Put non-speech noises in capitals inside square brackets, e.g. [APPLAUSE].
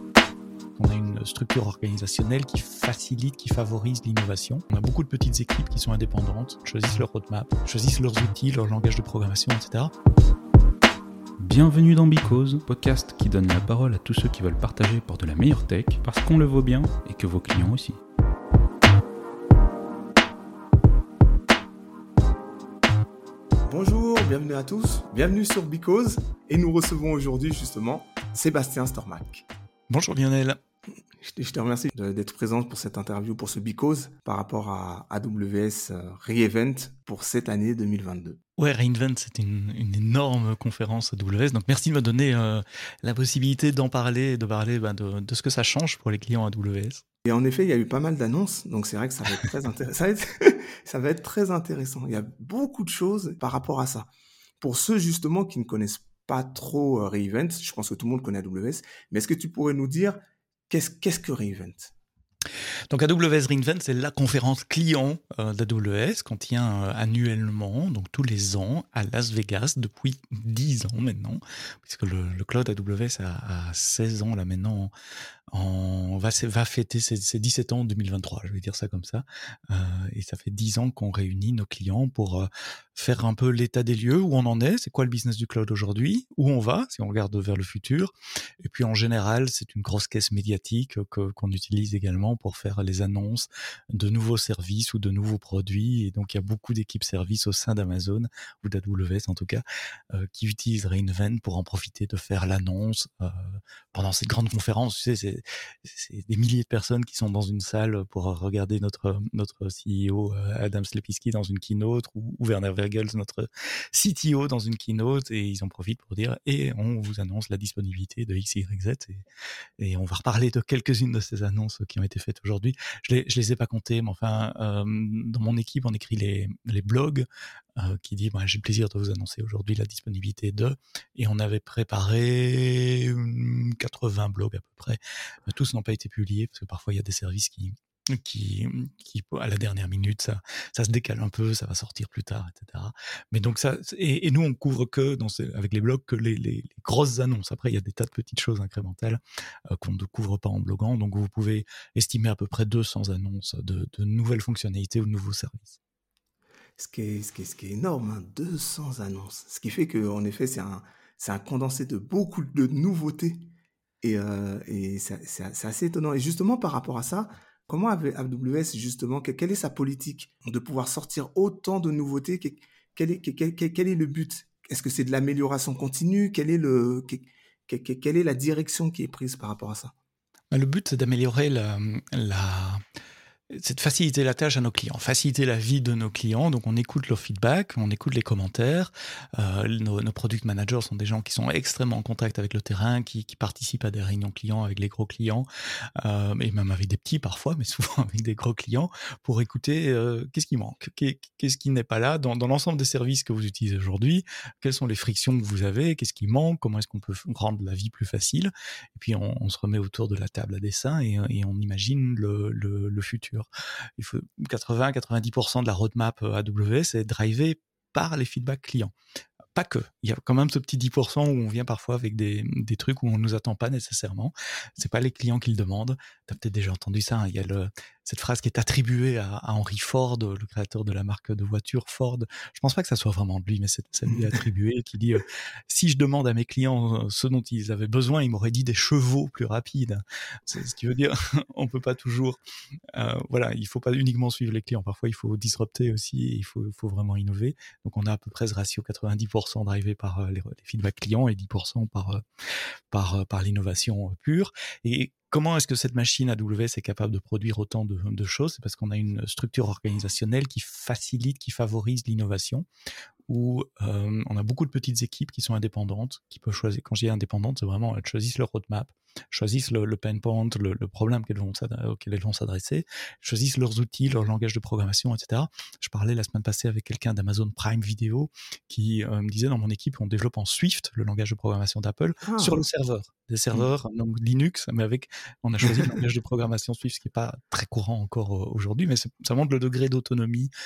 On a une structure organisationnelle qui facilite, qui favorise l'innovation. On a beaucoup de petites équipes qui sont indépendantes, choisissent leur roadmap, choisissent leurs outils, leur langage de programmation, etc. Bienvenue dans Bicose, podcast qui donne la parole à tous ceux qui veulent partager pour de la meilleure tech, parce qu'on le vaut bien et que vos clients aussi. Bienvenue à tous, bienvenue sur Bicose, et nous recevons aujourd'hui justement Sébastien Stormac. Bonjour Lionel. Je te remercie d'être présent pour cette interview, pour ce Bicose, par rapport à AWS euh, Reevent pour cette année 2022. Ouais, Reinvent, c'est une, énorme conférence AWS. Donc, merci de me donner euh, la possibilité d'en parler, de parler bah, de, ce que ça change pour les clients AWS. Et en effet, il y a eu pas mal d'annonces, donc c'est vrai que ça va être très intéressant. ça, va être, [LAUGHS] ça va être très intéressant. Il y a beaucoup de choses par rapport à ça. Pour ceux justement qui ne connaissent pas trop euh, Reevent, je pense que tout le monde connaît AWS, mais est-ce que tu pourrais nous dire qu'est-ce que Reevent donc AWS Reinvent, c'est la conférence client euh, d'AWS qu'on tient euh, annuellement, donc tous les ans, à Las Vegas depuis 10 ans maintenant, puisque le, le cloud AWS a, a, 16 ans là maintenant on va, va fêter ses, 17 ans en 2023, je vais dire ça comme ça. Euh, et ça fait 10 ans qu'on réunit nos clients pour euh, faire un peu l'état des lieux, où on en est, c'est quoi le business du cloud aujourd'hui, où on va, si on regarde vers le futur. Et puis en général, c'est une grosse caisse médiatique que, qu'on utilise également pour faire les annonces de nouveaux services ou de nouveaux produits. Et donc il y a beaucoup d'équipes services au sein d'Amazon, ou d'AWS en tout cas, euh, qui utilisent Reinvent pour en profiter de faire l'annonce euh, pendant ces grandes conférences. Tu sais, c'est des milliers de personnes qui sont dans une salle pour regarder notre notre CEO euh, Adam Slepiski dans une keynote ou, Werner Notre CTO dans une keynote et ils en profitent pour dire et on vous annonce la disponibilité de X, Y, Z et, et on va reparler de quelques-unes de ces annonces qui ont été faites aujourd'hui. Je les les ai pas comptées, mais enfin euh, dans mon équipe on écrit les les blogs euh, qui dit bah, j'ai le plaisir de vous annoncer aujourd'hui la disponibilité de et on avait préparé 80 blogs à peu près euh, tous n'ont pas été publiés parce que parfois il y a des services qui qui, à la dernière minute ça ça se décale un peu ça va sortir plus tard etc mais donc ça et, nous on couvre que avec les blogs que les, grosses annonces après il y a des tas de petites choses incrémentales euh, qu'on ne couvre pas en bloguant donc vous pouvez estimer à peu près 200 annonces de, nouvelles fonctionnalités ou de nouveaux services ce qui est, ce qui ce qui est énorme, hein, 200 annonces. Ce qui fait qu'en effet, c'est un, c'est un condensé de beaucoup de nouveautés. Et, euh, et c'est assez étonnant. Et justement, par rapport à ça, comment AWS, justement, quelle est sa politique de pouvoir sortir autant de nouveautés? Quel est, le but? Est-ce que c'est de l'amélioration continue? Quelle est, la direction qui est prise par rapport à ça? Bah, Le but, c'est d'améliorer la c'est de faciliter la tâche à nos clients, faciliter la vie de nos clients. Donc, on écoute leur feedback, on écoute les commentaires. Euh, nos, nos, product managers sont des gens qui sont extrêmement en contact avec le terrain, qui, qui participent à des réunions clients avec les gros clients, euh, et même avec des petits parfois, mais [LAUGHS] souvent avec des gros clients, pour écouter euh, qu'est-ce qui manque, qu'est-ce qui n'est pas là dans, dans l'ensemble des services que vous utilisez aujourd'hui, quelles sont les frictions que vous avez, qu'est-ce qui manque, comment est-ce qu'on peut rendre la vie plus facile? Et puis, on, on, se remet autour de la table à dessin et, et on imagine le, le, le futur. Il faut 80-90% de la roadmap euh, AWS est drivée par les feedbacks clients pas que. Il y a quand même ce petit 10% où on vient parfois avec des, trucs où on nous attend pas nécessairement. C'est pas les clients qui le demandent. Tu as peut-être déjà entendu ça. Hein. Il y a le, cette phrase qui est attribuée à, à, Henry Ford, le créateur de la marque de voiture Ford. Je pense pas que ça soit vraiment de lui, mais c'est, ça lui est [LAUGHS] attribué, qui dit euh, si je demande à mes clients euh, ce dont ils avaient besoin, ils m'auraient dit des chevaux plus rapides. C'est ce qui veut dire [LAUGHS] on peut pas toujours. Euh, voilà, il faut pas uniquement suivre les clients. Parfois, il faut disrupter aussi. il faut, faut vraiment innover. Donc, on a à peu près ce ratio 90% drivé par euh, les, les feedbacks clients et 10% par par par l'innovation pure. Et Comment est-ce que cette machine AWS est capable de produire autant de, choses? C'est parce qu'on a une structure organisationnelle qui facilite, qui favorise l'innovation, où euh, on a beaucoup de petites équipes qui sont indépendantes, qui peuvent choisir. Quand je dis indépendantes, c'est vraiment elles choisissent leur roadmap, choisissent le, le pain point, le, le problème qu'elles vont auquel elles vont s'adresser, choisissent leurs outils, leur langage de programmation, etc. Je parlais la semaine passée avec quelqu'un d'Amazon Prime Video qui euh, me disait dans mon équipe, on développe en Swift, le langage de programmation d'Apple, ah. sur le serveur des serveurs donc Linux, mais avec on a choisi le langage de programmation Swift, ce qui n'est pas très courant encore aujourd'hui, mais ça montre le degré d'autonomie.